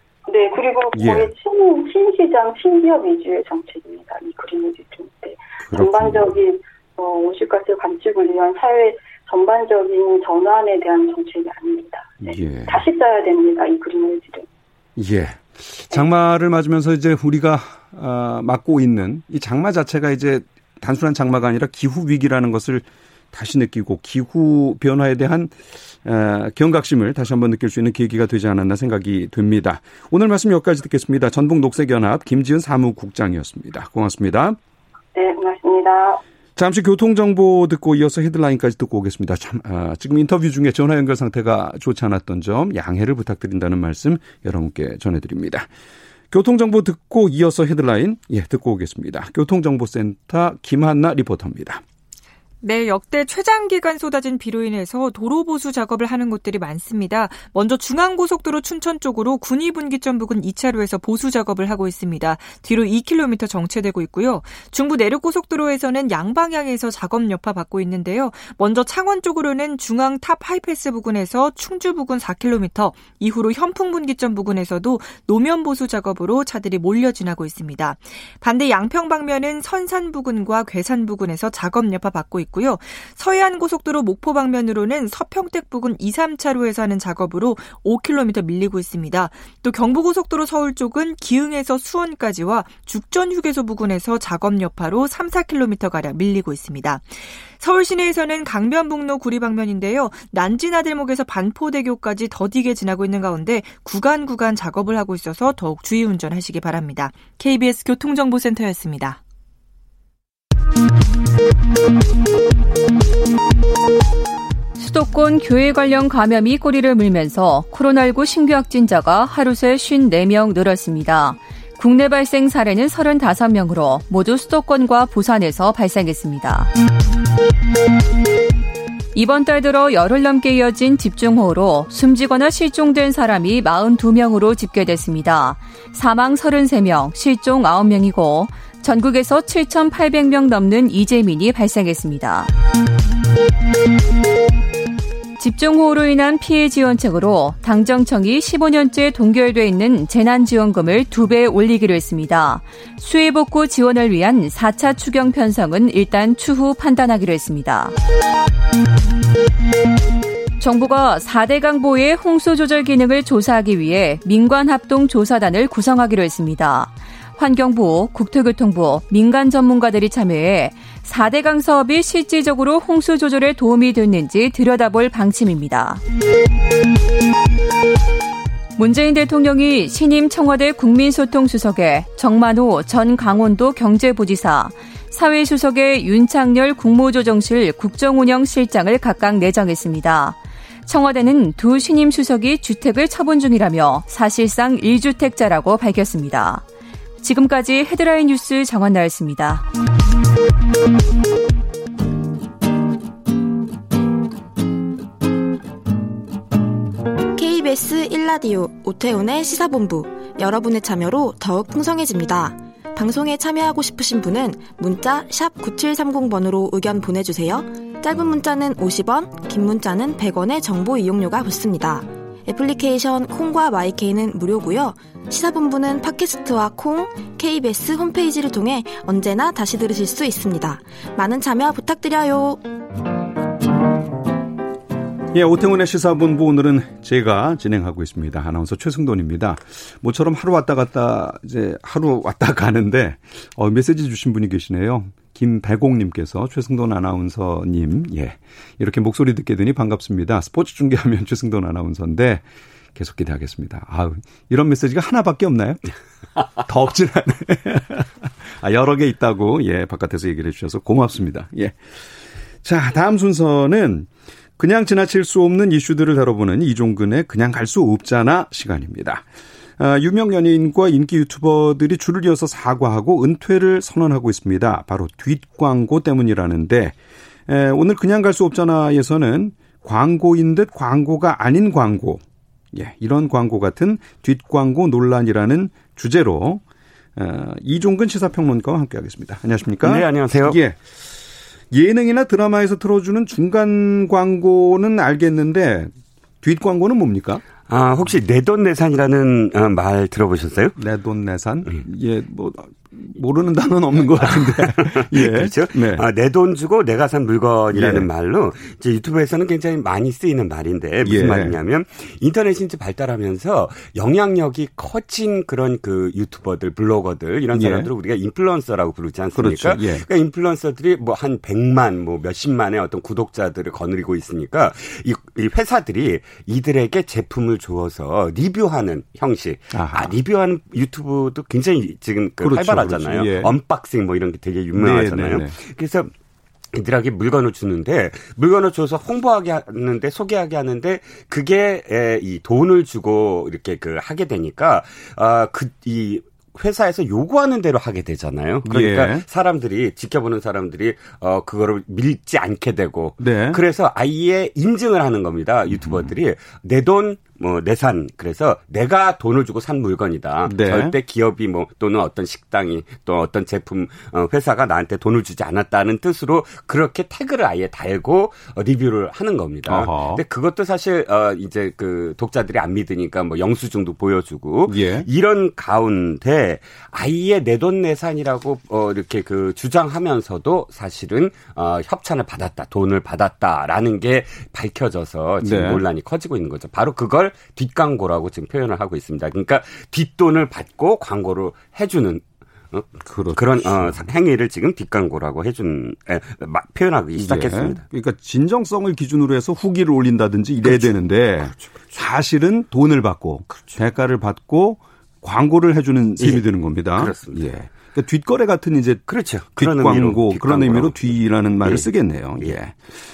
네, 그리고 거의 예. 친, 친시 소비장 신기업 위주의 정책입니다. 이 그린뉴딜 때 전반적인 어, 온실가스 감축을 위한 사회 전반적인 전환에 대한 정책이 아닙니다. 네. 예. 다시 짜야 됩니다. 이 그린뉴딜은. 예. 장마를 맞으면서 이제 우리가 어, 맞고 있는 이 장마 자체가 이제 단순한 장마가 아니라 기후 위기라는 것을 다시 느끼고 기후 변화에 대한 어, 경각심을 다시 한번 느낄 수 있는 계기가 되지 않았나 생각이 됩니다. 오늘 말씀 여기까지 듣겠습니다. 전북 녹색연합 김지은 사무국장이었습니다. 고맙습니다. 네, 고맙습니다. 잠시 교통정보 듣고 이어서 헤드라인까지 듣고 오겠습니다. 참, 아, 지금 인터뷰 중에 전화 연결 상태가 좋지 않았던 점 양해를 부탁드린다는 말씀 여러분께 전해드립니다. 교통정보 듣고 이어서 헤드라인 예 듣고 오겠습니다. 교통정보센터 김한나 리포터입니다. 네, 역대 최장 기간 쏟아진 비로 인해서 도로 보수 작업을 하는 곳들이 많습니다. 먼저 중앙고속도로 춘천 쪽으로 군위분기점 부근 2차로에서 보수 작업을 하고 있습니다. 뒤로 2km 정체되고 있고요. 중부 내륙고속도로에서는 양방향에서 작업 여파 받고 있는데요. 먼저 창원 쪽으로는 중앙 탑 하이패스 부근에서 충주 부근 4km, 이후로 현풍분기점 부근에서도 노면 보수 작업으로 차들이 몰려 지나고 있습니다. 반대 양평 방면은 선산 부근과 괴산 부근에서 작업 여파 받고 있고 있고요. 서해안 고속도로 목포 방면으로는 서평택 부근 2, 3차로에서 하는 작업으로 5km 밀리고 있습니다. 또 경부고속도로 서울 쪽은 기흥에서 수원까지와 죽전 휴게소 부근에서 작업 여파로 3, 4km 가량 밀리고 있습니다. 서울 시내에서는 강변북로 구리 방면인데요. 난지나들목에서 반포대교까지 더디게 지나고 있는 가운데 구간 구간 작업을 하고 있어서 더욱 주의 운전하시기 바랍니다. KBS 교통정보센터였습니다. 수도권 교회 관련 감염이 꼬리를 물면서 코로나19 신규 확진자가 하루 새 54명 늘었습니다. 국내 발생 사례는 35명으로 모두 수도권과 부산에서 발생했습니다. 이번 달 들어 열흘 넘게 이어진 집중호우로 숨지거나 실종된 사람이 42명으로 집계됐습니다. 사망 33명, 실종 9명이고 전국에서 7,800명 넘는 이재민이 발생했습니다. 집중호우로 인한 피해 지원책으로 당정청이 15년째 동결돼 있는 재난지원금을 2배 올리기로 했습니다. 수해복구 지원을 위한 4차 추경 편성은 일단 추후 판단하기로 했습니다. 정부가 4대 강보의 홍수 조절 기능을 조사하기 위해 민관 합동 조사단을 구성하기로 했습니다. 환경부, 국토교통부, 민간 전문가들이 참여해 4대강 사업이 실질적으로 홍수 조절에 도움이 됐는지 들여다볼 방침입니다. 문재인 대통령이 신임 청와대 국민소통수석에 정만호 전 강원도 경제부지사, 사회수석에 윤창열 국무조정실 국정운영실장을 각각 내정했습니다. 청와대는 두 신임 수석이 주택을 처분 중이라며 사실상 1주택자라고 밝혔습니다. 지금까지 헤드라인 뉴스 정원 나였습니다. KBS 1라디오 오태훈의 시사본부 여러분의 참여로 더욱 풍성해집니다. 방송에 참여하고 싶으신 분은 문자 9730번으로 의견 보내주세요. 짧은 문자는 50원, 긴 문자는 100원의 정보 이용료가 붙습니다. 애플리케이션 콩과 마이케이는 무료고요. 시사본부는 팟캐스트와 콩, KBS 홈페이지를 통해 언제나 다시 들으실 수 있습니다. 많은 참여 부탁드려요. 예, 오태훈의 시사본부 오늘은 제가 진행하고 있습니다. 아나운서 최승돈입니다. 모처럼 하루 왔다 갔다 이제 하루 왔다 가는데 어, 메시지 주신 분이 계시네요. 김배공님께서 최승돈 아나운서님, 예. 이렇게 목소리 듣게 되니 반갑습니다. 스포츠 중계하면 최승돈 아나운서인데 계속 기대하겠습니다. 아 이런 메시지가 하나밖에 없나요? 더 없진 않네. 아, 여러 개 있다고, 예, 바깥에서 얘기를 해주셔서 고맙습니다. 예. 자, 다음 순서는 그냥 지나칠 수 없는 이슈들을 다뤄보는 이종근의 그냥 갈 수 없잖아 시간입니다. 아, 유명 연예인과 인기 유튜버들이 줄을 이어서 사과하고 은퇴를 선언하고 있습니다. 바로 뒷광고 때문이라는데 에, 오늘 그냥 갈 수 없잖아에서는 광고인 듯 광고가 아닌 광고 예, 이런 광고 같은 뒷광고 논란이라는 주제로 어, 이종근 시사평론가와 함께하겠습니다. 안녕하십니까? 네, 안녕하세요. 예. 예능이나 드라마에서 틀어주는 중간 광고는 알겠는데 뒷 광고는 뭡니까? 아, 혹시 내돈내산이라는 어, 말 들어보셨어요? 내돈내산? 음. 예, 뭐 모르는 단어는 없는 것 같은데. 예. 그렇죠. 네. 아, 내 돈 주고 내가 산 물건이라는 예. 말로 이제 유튜브에서는 굉장히 많이 쓰이는 말인데 무슨 예. 말이냐면 인터넷이 이제 발달하면서 영향력이 커진 그런 그 유튜버들, 블로거들 이런 예. 사람들을 예. 우리가 인플루언서라고 부르지 않습니까? 그렇죠. 예. 그러니까 인플루언서들이 뭐 한 100만 뭐 몇십만의 어떤 구독자들을 거느리고 있으니까 이, 이 회사들이 이들에게 제품을 주어서 리뷰하는 형식. 아하. 아, 리뷰하는 유튜브도 굉장히 지금 그 그렇죠. 활발하 하잖아요. 그렇죠. 예. 언박싱 뭐 이런 게 되게 유명하잖아요. 네, 네, 네. 그래서 이들에게 물건을 주는데 물건을 줘서 홍보하게 하는데 소개하게 하는데 그게 이 돈을 주고 이렇게 그 하게 되니까 아그이 회사에서 요구하는 대로 하게 되잖아요. 그러니까 예. 사람들이 지켜보는 사람들이 어 그거를 밀지 않게 되고 네. 그래서 아예 인증을 하는 겁니다. 유튜버들이 음. 내돈 뭐 내산 그래서 내가 돈을 주고 산 물건이다. 네. 절대 기업이 뭐 또는 어떤 식당이 또 어떤 제품 어, 회사가 나한테 돈을 주지 않았다는 뜻으로 그렇게 태그를 아예 달고 어, 리뷰를 하는 겁니다. 어허. 근데 그것도 사실 어 이제 그 독자들이 안 믿으니까 뭐 영수증도 보여주고 예. 이런 가운데 아예 내돈 내산이라고 어 이렇게 그 주장하면서도 사실은 어 협찬을 받았다, 돈을 받았다라는 게 밝혀져서 지금 네. 논란이 커지고 있는 거죠. 바로 그걸 걸 뒷광고라고 지금 표현을 하고 있습니다. 그러니까 뒷돈을 받고 광고를 해주는 어? 그렇죠. 그런 어, 행위를 지금 뒷광고라고 해준 에, 마, 표현하기 시작했습니다. 예. 그러니까 진정성을 기준으로 해서 후기를 올린다든지 이래야 그렇죠. 되는데 그렇죠. 그렇죠. 사실은 돈을 받고 그렇죠. 대가를 받고 광고를 해주는 셈이 예. 되는 겁니다. 그렇습니다. 예. 그러니까 뒷거래 같은 이제 그렇죠. 뒷광고 그런 의미로 뒤라는 말을 예. 쓰겠네요. 예.